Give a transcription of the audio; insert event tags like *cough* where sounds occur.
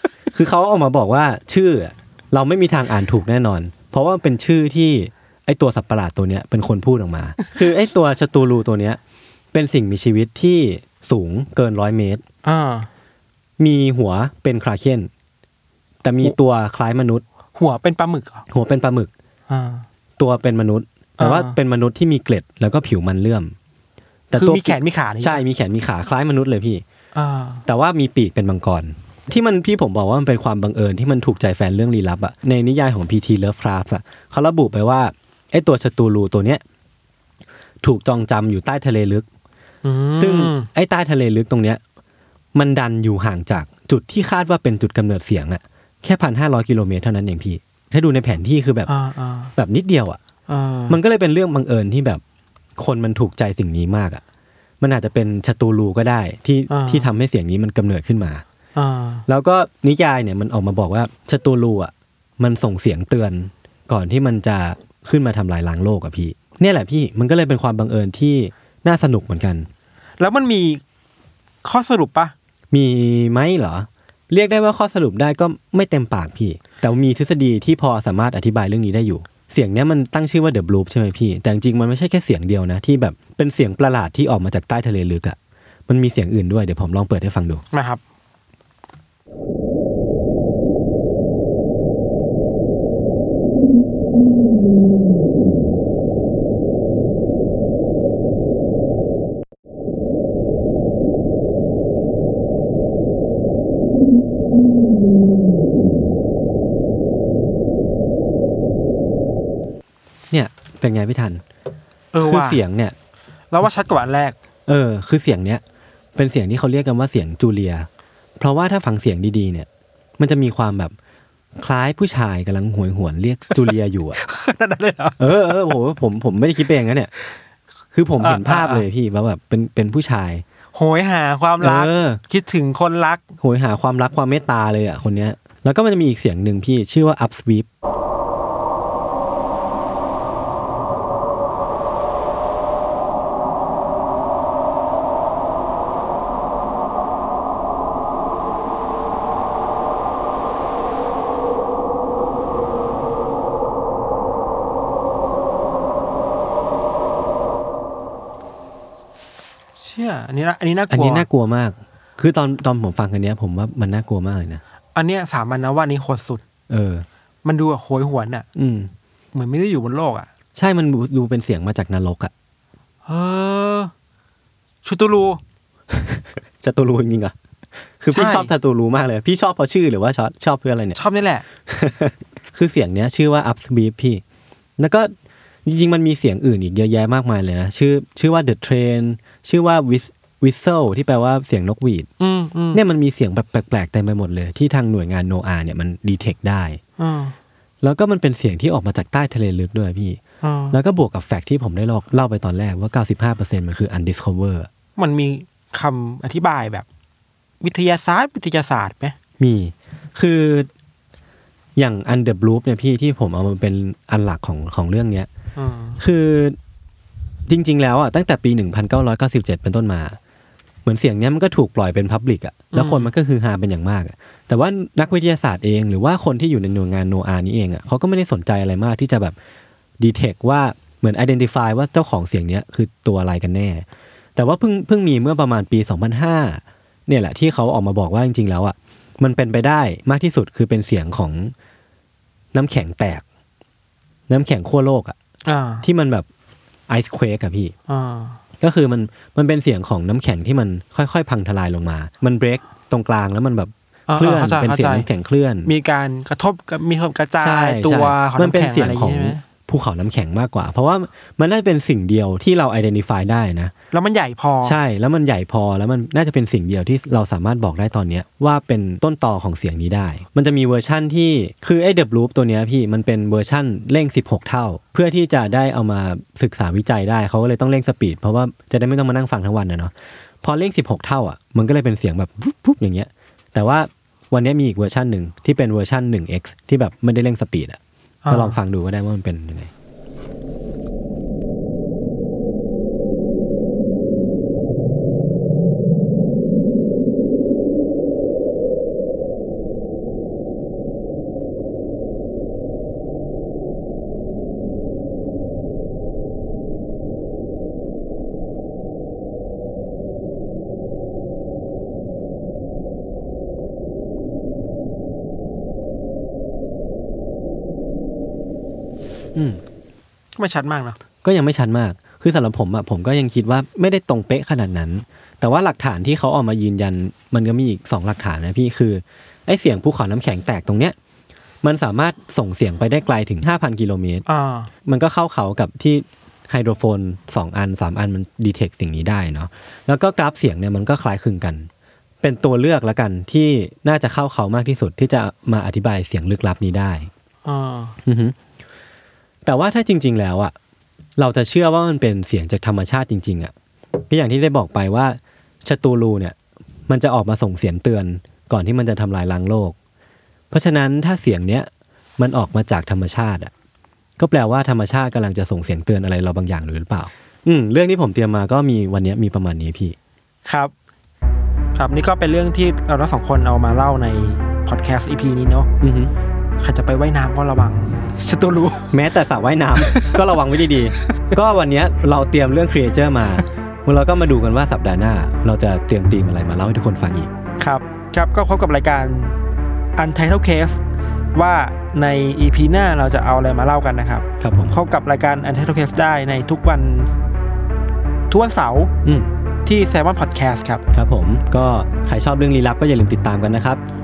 คือเขาออกมาบอกว่าชื่อเราไม่มีทางอ่านถูกแน่นอน เพราะว่าเป็นชื่อที่ไอตัวสัตว์ประหลาดตัวเนี้ยเป็นคนพูดออกมา *laughs* คือไอตัวชะตูรูตัวเนี้ยเป็นสิ่งมีชีวิตที่สูงเกินร้อยเมตร อ่า มีหัวเป็นคราเคนแต่มีตัวคล้ายมนุษย์ หัวเป็นปลาหมึกเหรอ หัวเป็นปลาหมึก อ่า ตัวเป็นมนุษย์ แต่ว่า อ่า เป็นมนุษย์ที่มีเกล็ดแล้วก็ผิวมันเลื่อม คือ ตัว มีแขนมีขาเนี่ย ใช่มีแขนมีขาคล้ายมนุษย์เลยพี่ อ่า แต่ว่ามีปีกเป็นมังกร ที่มันพี่ผมบอกว่ามันเป็นความบังเอิญที่มันถูกใจแฟนเรื่องลี้ลับอะในนิยายของ P.T. Lovecraft อะเขาระบุไปว่าไอ้ตัวชตูลูตัวเนี้ยถูกจองจำอยู่ใต้ทะเลลึก อืม ซึ่งไอ้ใต้ทะเลลึกตรงเนี้ยมันดันอยู่ห่างจากจุดที่คาดว่าเป็นจุดกำเนิดเสียงอะแค่พันห้าร้อยกิโลเมตรเท่านั้นเองพี่ ถ้าดูในแผนที่คือแบบ อ่าอ่า แบบนิดเดียวอะ อ่า มันก็เลยเป็นเรื่องบังเอิญที่แบบ คนมันถูกใจสิ่งนี้มากอะ่ะ มันอาจจะเป็นชตูรูก็ได้ที่ อ่า ที่ทำให้เสียงนี้มันกำเนิดขึ้นมา อ่า แล้วก็นิยายเนี่ยมันออกมาบอกว่าชตูรูอ่ะมันส่งเสียงเตือนก่อนที่มันจะขึ้นมาทำลายล้างโลกอ่ะพี่ เนี่ยแหละพี่มันก็เลยเป็นความบังเอิญที่น่าสนุกเหมือนกัน แล้วมันมีข้อสรุปปะ มีไหมเหรอ เรียกได้ว่าข้อสรุปได้ก็ไม่เต็มปากพี่ แต่ว่ามีทฤษฎีที่พอสามารถอธิบายเรื่องนี้ได้อยู่ เสียงเนี้ยมันตั้งชื่อว่าเดอะบลูปใช่ไหมพี่ แต่จริงๆมันไม่ใช่แค่เสียงเดียวนะ ที่แบบเป็นเสียงประหลาดที่ออกมาจากใต้ทะเลลึกอะ่ะมันมีเสียงอื่นด้วยเดี๋ยวผมลองเปิดให้ฟังดู นะครับ เนี่ยเป็นไงพี่ทัน เออ คือ ว่า เสียงเนี่ย แล้วว่าชัดกว่าอันแรก เออคือเสียงเนี้ยเป็นเสียงที่เขาเรียกกันว่าเสียงจูเลีย เพราะว่าถ้าฟังเสียงดีๆเนี่ย มันจะมีความแบบคล้ายผู้ชายกำลังหวยหวนเรียกจูเลียอยู่อะ *laughs* นั่นเลยเหรอ เออเออผมผมผมไม่ได้คิดไปอย่างนั้นเนี่ย คือผมเห็น อ่า ภาพ อ่า เลย *laughs* พี่ว่าแบบเป็นเป็นผู้ชาย โหยหาความรัก เออ คิดถึงคนรัก โหยหาความรักความเมตตาเลยอ่ะคนเนี้ย แล้วก็มันจะมีอีกเสียงหนึ่งพี่ชื่อว่า up sweep เชื่ออันนี้นะอันนี้น่าก อัน ลัว นี้น่ากลัวมาก คือตอนตอนผมฟังอันเนี้ย ผมว่ามันน่ากลัวมากเลยนะ อันเนี้ยสามัญนะว่าอันนี้โหดสุด เออ มันดูแบบโหยหวนอ่ะ อืม เหมือนไม่ได้อยู่บนโลกอ่ะ ใช่มันดูเป็นเสียงมาจากนรกอ่ะ เออชุตูรู จตุรูจริงๆอ่ะคือพี่ ใช่ ชอบจตุรูมากเลย พี่ชอบเพราะชื่อหรือว่าชอบชอบเพื่ออะไร *laughs* เนี่ย ชอบนี่แหละ คือเสียงเนี้ยชื่อว่า up sweep พี่ แล้วก็จริงๆ มันมีเสียงอื่นอีกเยอะแยะมากมายเลยนะ ชื่อชื่อว่า the train ชื่อว่า Whis- whistle ที่แปลว่าเสียงนกหวีด อืมอืม เนี่ยมันมีเสียงแบบแปลกๆเต็มไปหมดเลย ที่ทางหน่วยงานโนอาเนี่ยมันดีเทคได้ อืม แล้วก็มันเป็นเสียงที่ออกมาจากใต้ทะเลลึกด้วยพี่ อืม แล้วก็บวกกับแฟกต์ที่ผมได้เลาเล่าไปตอนแรกว่า 95%มันคือ undiscover มันมีคำอธิบายแบบ วิทยาศาสตร์ วิทยาศาสตร์ไหม มี คืออย่าง under bloop เนี่ยพี่ที่ผมเอามันเป็นอันหลักของของเรื่องเนี้ย อืม คือจริง ๆ แล้วอ่ะตั้งแต่ปี 1997 เป็นต้นมา เหมือนเสียงเนี้ยมันก็ถูกปล่อยเป็นพับลิกอ่ะแล้วคนมันก็คือฮาเป็นอย่างมากอะแต่ว่านักวิทยาศาสตร์เองหรือว่าคนที่อยู่ในหน่วยงานโนอานี้เองอ่ะเขาก็ไม่ได้สนใจอะไรมากที่จะแบบดีเทคว่าเหมือน identify ว่าเจ้าของเสียงเนี้ยคือตัวอะไรกันแน่ แต่ว่าเพิ่งเพิ่งมีเมื่อประมาณปี 2005 เนี่ยแหละที่เขาออกมาบอกว่าจริง ๆ แล้วอ่ะมันเป็นไปได้มากที่สุดคือเป็นเสียงของน้ำแข็งแตก น้ำแข็งขั้วโลกอ่ะ อ่า ที่มันแบบไอซ์เควกอะพี่ อ่า ก็คือมันมันเป็นเสียงของน้ำแข็งที่มันค่อยๆ พังทลายลงมา มันเบรกตรงกลางแล้วมันแบบ า เคลื่อน ข้าใจ เป็นเสียง ข้าใจ น้ำแข็งเคลื่อน มีการกระทบกับมีความกระจา ใช่ ยตัว ใช่ ของ มันเป็น ำเสียงแข็ะไร ของ ใช่ไหม ภูเขาน้ำแข็งมากกว่า เพราะว่ามันน่าจะเป็นสิ่งเดียวที่เรา identify ได้นะ แล้วมันใหญ่พอ ใช่แล้วมันใหญ่พอแล้วมันน่าจะเป็นสิ่งเดียวที่เราสามารถบอกได้ตอนเนี้ยว่าเป็นต้นต่อของเสียงนี้ได้ มันจะมีเวอร์ชั่นที่คือไอ้เดบลูปตัวเนี้ยพี่มันเป็นเวอร์ชั่นเร่ง 16 เท่า เพื่อที่จะได้เอามาศึกษาวิจัยได้เขาก็เลยต้องเร่งสปีดเพราะว่าจะได้ไม่ต้องมานั่งฟังทั้งวันนะเนาะพอเร่ง 16 เท่าอ่ะมันก็เลยเป็นเสียงแบบวุบวุบอย่างเงี้ย แต่ว่าวันเนี้ยมีอีกเวอร์ชันหนึ่งที่เป็นเวอร์ชัน 1x ที่แบบไม่ได้เร่งสปีดอ่ะ อ่า ก็ลองฟังดูก็ได้ว่ามันเป็นยังไง ก็ไม่ชัดมากเนาะ ก็ยังไม่ชัดมาก คือสำหรับผมอะผมก็ยังคิดว่าไม่ได้ตรงเป๊ะขนาดนั้น แต่ว่าหลักฐานที่เขาเออกมายืนยัน มันก็มีอีกสองหลักฐานนะพี่คือไอ้เสียงภูเขาน้ำแข็งแตกตรงเนี้ย มันสามารถส่งเสียงไปได้ไกลถึง 5,000 กิโลเมตร อ่า มันก็เข้าเขากับที่ไฮโดรโฟน 2 อัน 3 อันมันดีเทคสิ่งนี้ได้เนาะ แล้วก็กราฟเสียงเนี่ยมันก็คล้ายคลึงกัน เป็นตัวเลือกละกันที่น่าจะเข้าเขามากที่สุดที่จะมาอธิบายเสียงลึกลับนี้ได้ อ่า อือฮึแต่ว่าถ้าจริง ๆ แล้วอะ เราจะเชื่อว่ามันเป็นเสียงจากธรรมชาติจริง ๆ อ่ะก็อย่างที่ได้บอกไปว่าชตูลูเนี่ย มันจะออกมาส่งเสียงเตือนก่อนที่มันจะทำลายล้างโลก เพราะฉะนั้นถ้าเสียงเนี้ยมันออกมาจากธรรมชาติอ่ะ ก็แปลว่าธรรมชาติกำลังจะส่งเสียงเตือนอะไรเราบางอย่างหรือเปล่า อืมเรื่องที่ผมเตรียมมาก็มีวันเนี้ยมีประมาณนี้พี่ ครับ ครับนี่ก็เป็นเรื่องที่เราทั้งสองคนเอามาเล่าในพอดแคสต์ EP นี้เนาะ อือฮึ ใครจะไปว่ายน้ำก็ระวังชตูรู แม้แต่สระว่ายน้ำ *laughs* ก็ระวังไว้ดีๆ ก็วันเนี้ยเราเตรียมเรื่องครีเอเจอร์มาเราก็มาดูกันว่าสัปดาห์หน้า เราจะเตรียมธีมอะไรมาเล่าให้ทุกคนฟังอีก ครับ ครับก็พบกับรายการ Untitled Case ว่าใน EP หน้าเราจะเอาอะไรมาเล่ากันนะครับ ครับผม พบกับรายการ Untitled Case ได้ในทุกวัน ทุกวันเสาร์ อืม ที่ s ซ m o n Podcast ครับ ครับผมก็ใครชอบเรื่องลี้ลับก็อย่าลืมติดตามกันนะครับ